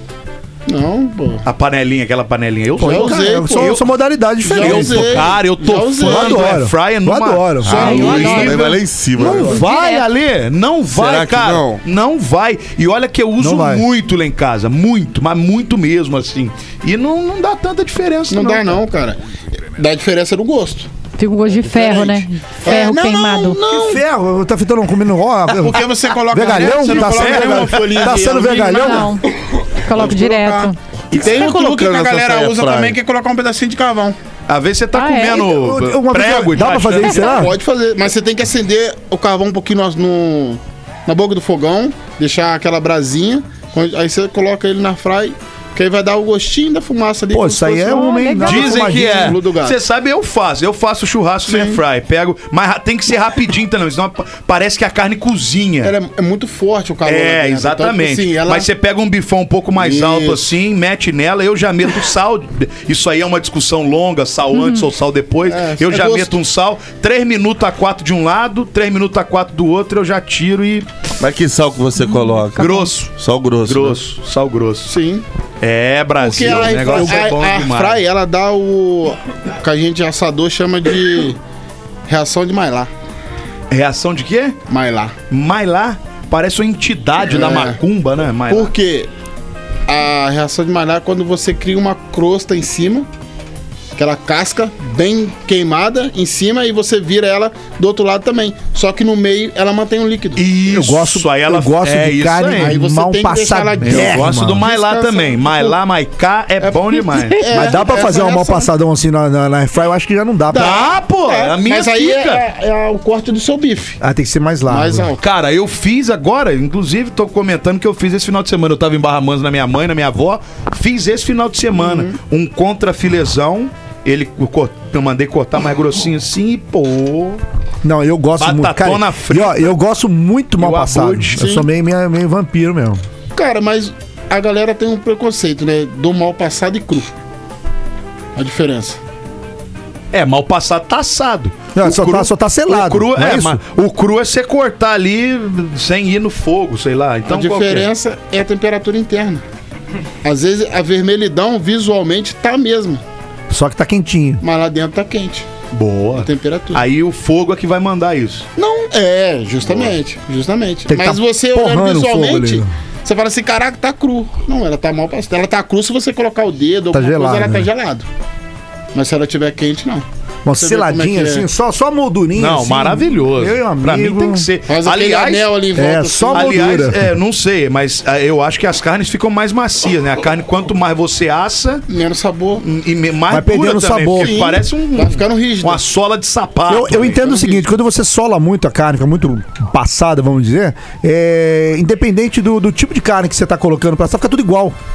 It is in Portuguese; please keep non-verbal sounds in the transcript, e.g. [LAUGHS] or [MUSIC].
É. Não, pô. A panelinha, aquela panelinha. Eu Pô, Já eu, usei, cara, pô. são, Eu- são modalidades já diferentes. usei. tô, cara, eu Já tô usei. fã do Eu air adoro. fryer Eu numa... adoro. Ah, Só o eu Luiz adoro. também vai lá em em cima. Não né? vai, Ale, não vai, Será que cara. Não? não? vai. E olha que eu uso Não vai. muito lá em casa, muito, mas muito mesmo, assim. E não, não dá tanta diferença, Não não. dá não, cara. Dá diferença no gosto. Tem um gosto de ferro, né? Diferente. Ferro É, não, queimado. Não, não. Ferro, eu tá fitando comendo ó. É Porque você coloca... Vergalhão? Você não Tá coloca sendo uma vergalhão? folhinha Tá de sendo alumínio, vergalhão? Não. Coloco direto. E tem tá um truque que colocando a essa galera saia usa fraia? também, que é colocar um pedacinho de carvão. Às vezes você tá Ah, é? comendo Eu- prego uma vez tá né? eu- dá pra fazer bastante. isso, será? Pode fazer, mas você tem que acender o carvão um pouquinho no, no- na boca do fogão, deixar aquela brasinha, quando- aí você coloca ele na fry, que aí vai dar o gostinho da fumaça ali. Pô, como se isso aí fosse é um- um, hein? legal. Nada Dizem como a que gente. é. no lugar. Você sabe, eu faço. Eu faço churrasco no air fry. Pego, mas ra- tem que ser rapidinho também, senão pa- parece que a carne cozinha. Ela é, é muito forte o calor. lá É, dentro. Então, exatamente. tipo assim, ela- Mas você pega um bifão um pouco mais Isso. alto assim, mete nela, eu já meto sal. [LAUGHS] Isso aí é uma discussão longa, sal antes ou sal depois. Uhum. É, eu é já gosto. meto um sal, 3 minutos a 4 de um lado, 3 minutos a 4 do outro, eu já tiro e Mas que sal que você coloca? grosso. Sal grosso. né? Grosso, sal grosso. Sim. É, Porque Brasil, ela, o negócio a, é bom a demais. fry, ela dá o que a gente assador chama de reação de Maillard. Reação de quê? Maillard. Mailá parece uma entidade da É. macumba, né? Mailá. Porque a reação de Maillard é quando você cria uma crosta em cima, aquela casca bem queimada em cima e você vira ela do outro lado também. Só que no meio ela mantém um líquido. Isso, Eu gosto, aí ela eu gosto é de isso carne aí. Aí você mal tem que deixar ela passada. Eu É, gosto do Mailá Descansa. também. Mailá, Maicá é, bom demais. É, Mas dá pra essa fazer um mal reação. passadão assim na, na, na air fry? Eu acho que já não dá. Pra... Tá, pô, É, a minha mas fica. aí é, é o corte do seu bife. Ah, tem que ser mais largo. Mais alto. Cara, eu fiz agora, inclusive tô comentando que eu fiz esse final de semana. Eu Uhum. tava em Barra Mansa na minha mãe, na minha avó. Fiz esse final de semana um contrafilezão Ele co- eu mandei cortar mais grossinho assim e pô. Não, eu gosto muito. Batatona Cara, frita. e ó, eu gosto muito mal E o passado. abude, eu sim. sou meio, meio, meio vampiro mesmo. Cara, mas a galera tem um preconceito, né? Do mal passado e cru. A diferença. É, mal passado tá assado. Não, O só tá- só tá selado, O cru, não é é, isso? mas o cru é você cortar ali sem ir no fogo, sei lá. Então a qual que é? diferença é a temperatura interna. Às vezes a vermelhidão visualmente tá mesmo, Só que tá quentinho. mas lá dentro tá quente. Boa. A temperatura. Aí o fogo é que vai mandar isso. Não, é, justamente, justamente. Tem que Mas tá você olhando porrando o fogo visualmente, ali, né? você fala assim, caraca, tá cru. Não, ela tá mal passada. Ela tá cru se você colocar o dedo, Tá alguma gelado, coisa, ela né? tá gelado. Mas se ela tiver quente, não. Uma Você vê como é seladinha que é. assim, só, só a moldurinha. Não, assim. maravilhoso. Eu e um amigo. Pra mim tem que ser. Faz aquele anel ali em volta. é, assim. só a Aliás, moldura. é, não sei, mas ah, eu acho que as carnes ficam mais macias, né? A carne, quanto mais você assa, assim, Menos sabor. e me- mais dura Vai perdendo também. sabor. porque Sim. Parece um, Vai ficando rígido. uma sola de sapato. Eu, eu né? entendo o seguinte, quando você sola muito a carne, que é muito passada, vamos dizer, é, independente do, do tipo de carne que você tá colocando pra assar, fica tudo igual.